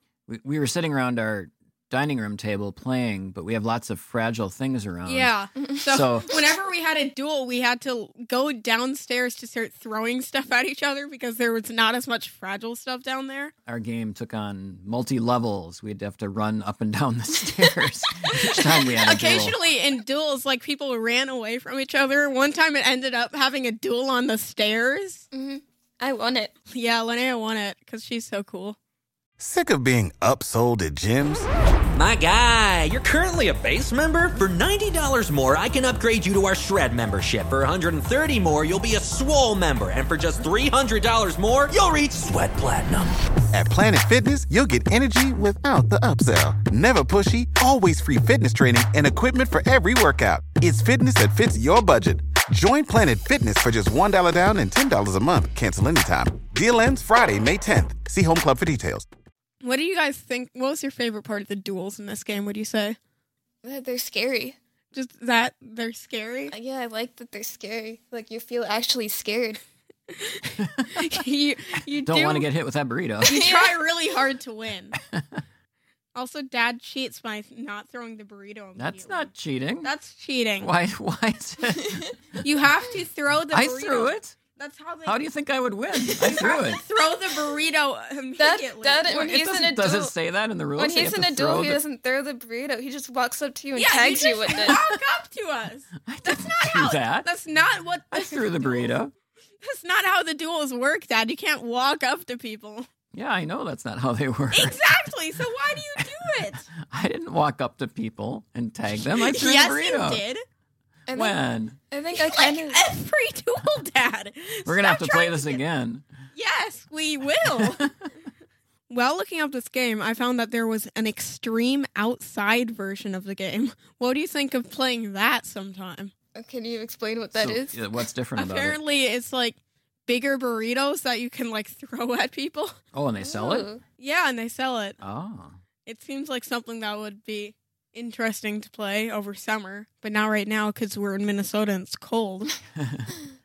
we, we were sitting around our dining room table playing, but we have lots of fragile things around. Yeah. So, Um, So- whenever we had a duel, we had to go downstairs to start throwing stuff at each other because there was not as much fragile stuff down there. Our game took on multi levels. We'd have to run up and down the stairs each time we had a duel. Occasionally in duels, like people ran away from each other. One time it ended up having a duel on the stairs. I won it. Yeah, Linnea won it because she's so cool. Sick of being upsold at gyms? My guy, you're currently a base member. For $90 more, I can upgrade you to our Shred membership. For $130 more, you'll be a Swole member. And for just $300 more, you'll reach Sweat Platinum. At Planet Fitness, you'll get energy without the upsell. Never pushy, always free fitness training and equipment for every workout. It's fitness that fits your budget. Join Planet Fitness for just $1 down and $10 a month. Cancel anytime. Deal ends Friday, May 10th. See Home Club for details. What do you guys think? What was your favorite part of the duels in this game? Would you say They're they're scary. just that they're scary? Yeah, I like that they're scary. Like, you feel actually scared. you you Don't do- want to get hit with that burrito. You try really hard to win. also, Dad cheats by not throwing the burrito. That's immediately. not cheating. That's cheating. Why? Why is it? You have to throw the. I burrito. threw it. That's how they. How do you think I would win? I threw it. throw the burrito immediately? that- Wait, When it he's an doesn't, does it adult- say that in the rules? When that you he's have an to throw adult, he the- doesn't throw the burrito. He just walks up to you and yeah, tags you, you with just it. walk up to us. I didn't Not do how, that. That's not what. I threw the burrito. That's not how the duels work, Dad. You can't walk up to people. Yeah, I know that's not how they work. Exactly. So why do you do it? I didn't walk up to people and tag them. I threw yes, the burrito. you did. I think- When? I think I Like kind of. every duel, Dad. We're going to have Stop to play trying this get- again. Yes, we will. While looking up this game, I found that there was an extreme outside version of the game. What do you think of playing that sometime? Can you explain what that So, is? yeah, What's different about it? Apparently, it's like bigger burritos that you can like throw at people. Oh, and they sell it? Ooh. Yeah, and they sell it. Oh. It seems like something that would be interesting to play over summer, but not right now because we're in Minnesota and it's cold.